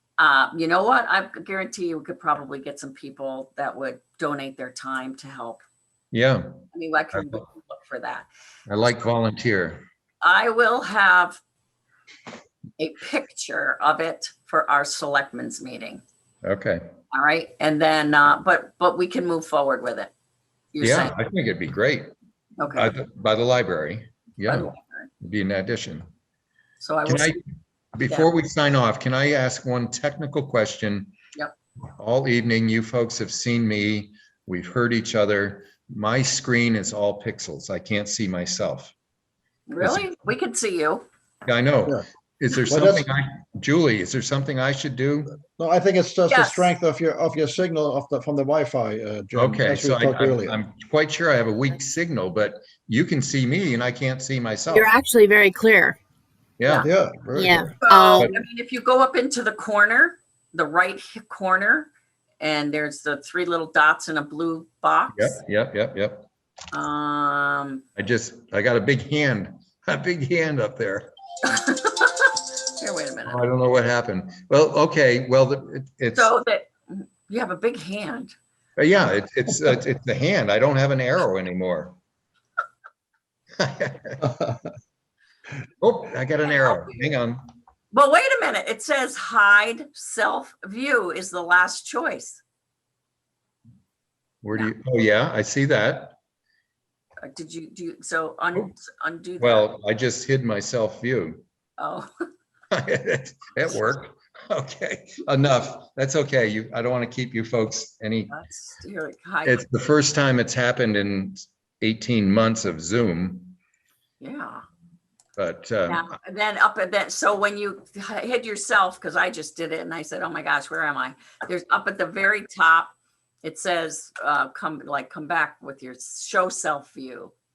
uh, you know what? I guarantee you we could probably get some people that would donate their time to help. Yeah, I mean, I can Okay. look for that. I like volunteer. I will have a picture of it for our selectmen's meeting. Okay. All right. And then, uh, but, but we can move forward with it. You're saying, Yeah, I think it'd be great by okay. the, by the library. Yeah, By the way, it'd be an addition. So I will, Can I, s- before we sign off, can I ask one technical question? Yep. All evening, you folks have seen me, we've heard each other. My screen is all pixels. I can't see myself. really? We can see you. I know. Yeah. Is there Well, that's- something I, Julie, is there something I should do? No, I think it's just the Yes. strength of your of your signal of the from the Wi-Fi. Uh, Jim, Okay, as we so I, talked I'm- earlier. I'm quite sure I have a weak signal, but you can see me and I can't see myself. You're actually very clear. Yeah, yeah, very Yeah. good. So, I Um, mean, if you go up into the corner, the right h- corner, and there's the three little dots in a blue box. yep, yep, yep, yep. Um, I just, I got a big hand, a big hand up there. here, wait a minute. I don't know what happened. Well, okay, well, the- it's, uh, So that, you have a big hand. yeah, it- it's, it's it's the hand. I don't have an arrow anymore. Oh, I got an arrow. Hang on. Well, wait a minute. It says hide self view is the last choice. Where do you, oh, yeah, I see that. Uh, Did you do, so un- undo? that. Oh. Well, I just hid my self-view. Oh, It worked. Okay, enough. That's okay. You, I don't want to keep you folks any, that's, you're like, hide, it's the first time it's happened in 18 months of Zoom, yeah. but uh, Now, and Then up at that, so when you h- hid yourself, because I just did it and I said, oh my gosh, where am I? There's up at the very top, it says, uh, come, like, come back with your show self view.